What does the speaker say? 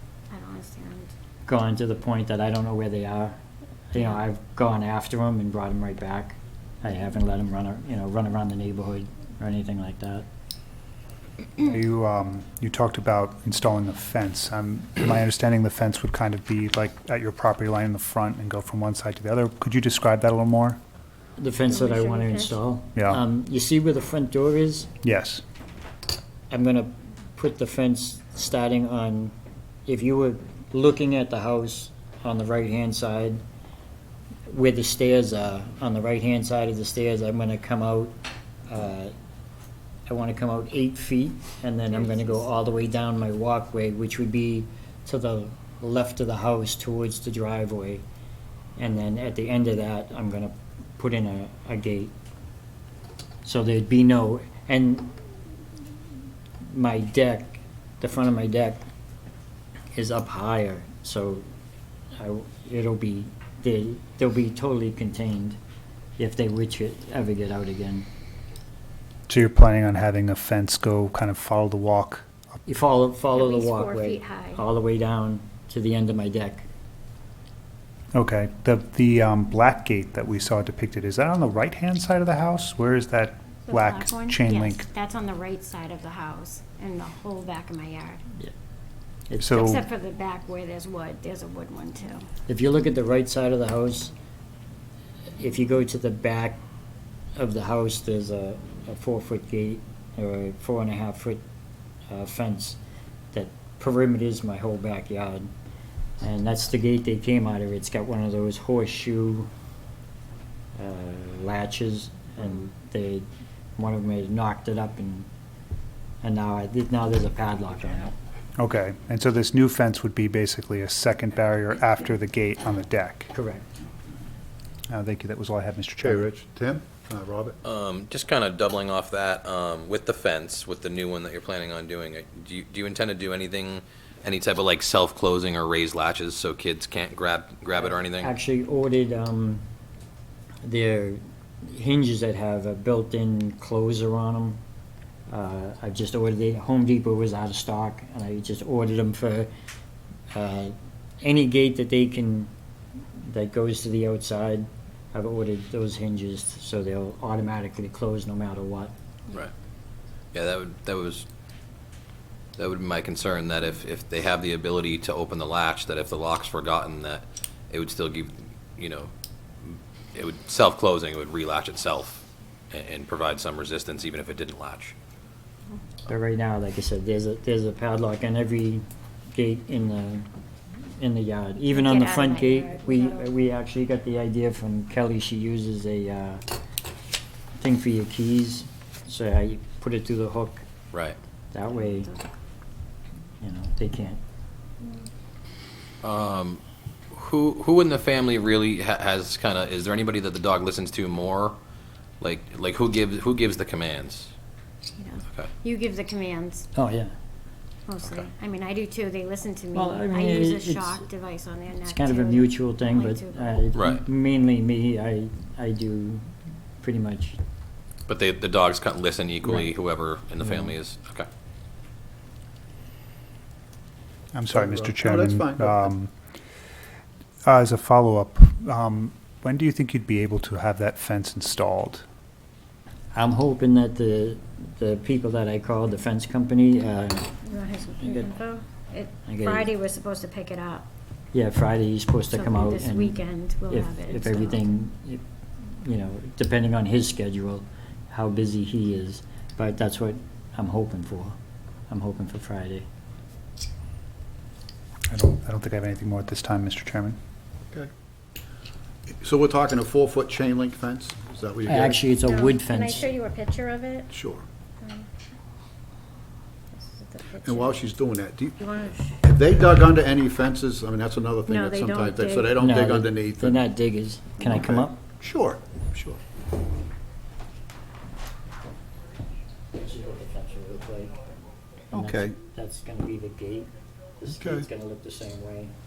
don't understand. gone to the point that I don't know where they are. You know, I've gone after them and brought them right back. I haven't let them run, ar- you know, run around the neighborhood or anything like that. Mm. You, um, you talked about installing a fence. Um, my understanding, the fence would kind of be like at your property line in the front and go from one side to the other. Could you describe that a little more? The fence that I want to Okay. install. Yeah. Um, You see where the front door is? Yes. I'm gonna put the fence starting on, if you were looking at the house on the right-hand side, where the stairs are, on the right-hand side of the stairs, I'm gonna come out, uh, I wanna come out eight feet, and then I'm gonna go all the way down my walkway, which would be to the left of the house towards the driveway. And then at the end of that, I'm gonna put in a, a gate. So there'd be no, and my deck, the front of my deck is up higher, so I, it'll be, they, they'll be totally contained if they were to ever get out again. So you're planning on having a fence go kind of follow the walk? You follow, follow At the least four walkway. feet high. All the way down to the end of my deck. Okay. The, the, um, black gate that we saw depicted, is that on the right-hand side of the house? Where is that The black one? chain Yes, link? That's on the right side of the house and the whole back of my yard. It's- So- Except for the back where there's wood, there's a wood one too. If you look at the right side of the house, if you go to the back of the house, there's a, a four-foot gate or a four and a half foot uh, fence that perimeters my whole backyard. And that's the gate they came out of. It's got one of those horseshoe uh, latches and they, one of them had knocked it up and, and now, I- now there's a padlock on it. Okay. And so this new fence would be basically a second barrier after the gate on the deck. Correct. Uh, thank you. That was all I had, Mr. Okay, Chair. Rich. Tim? Uh, Robert? Um, just kind of doubling off that, um, with the fence, with the new one that you're planning on doing, uh, do you, do you intend to do anything, any type of like self-closing or raised latches so kids can't grab, grab it or anything? actually ordered um, their hinges that have a built-in closer on them. Uh, I just ordered it. Home Depot was out of stock, and I just ordered them for uh, any gate that they can that goes to the outside. I've ordered those hinges so they'll automatically close no matter what. Right. Yeah, that would, that was, that would be my concern, that if, if they have the ability to open the latch, that if the lock's forgotten, that it would still give, you know, it would, self-closing, it would relatch itself and, and provide some resistance even if it didn't latch. But right now, like I said, there's a there's a padlock on every gate in the in the yard. Even on Get the out of front my gate, yard. we No. we actually got the idea from Kelly. She uses a uh, thing for your keys, so I put it through the hook. Right. That way, you know, they can't. Who who in the family really ha- has kind of? Is there anybody that the dog listens to more? Like like who gives who gives the commands? you know. Okay. You give the commands Oh yeah, mostly. Okay. I mean, I do too. They listen to me. Well, I mean, I use it- a it's- shock device on their neck too. it's kind of a mutual thing, Mine but too. uh, Right. mainly me. I I do pretty much But they, the dogs kind of listen equally. Right. Whoever in the Yeah. family is okay. I'm sorry, Sorry, Rob. Mr. No, Chairman. that's fine. Go ahead. Um, uh, As a follow-up, um, when do you think you'd be able to have that fence installed? I'm hoping that the, the people that I called, the fence company, uh, You want his I get- info? It- I get it. Friday, we're supposed to pick it up. yeah, Friday, he's supposed to So come out This and weekend, we'll if, have it. if installed. everything, if- you know, depending on his schedule, how busy he is, but that's what I'm hoping for. I'm hoping for Friday. I don't, I don't think I have anything more at this time, Mr. Chairman. Okay. So we're talking a four-foot chain link fence? Is that what you're getting? Actually, it's a Um, wood Can I fence. show you a picture of it? Sure. This is the picture. And while she's doing that, do you, You wanna sh- have they dug under any fences? I mean, that's another thing No, that they don't sometimes, they- so dig. they don't No, dig they- underneath. They're and- not diggers. Can I come Okay. up? Sure, sure. Okay. That's gonna be the gate. The Okay. gate's gonna look the same way.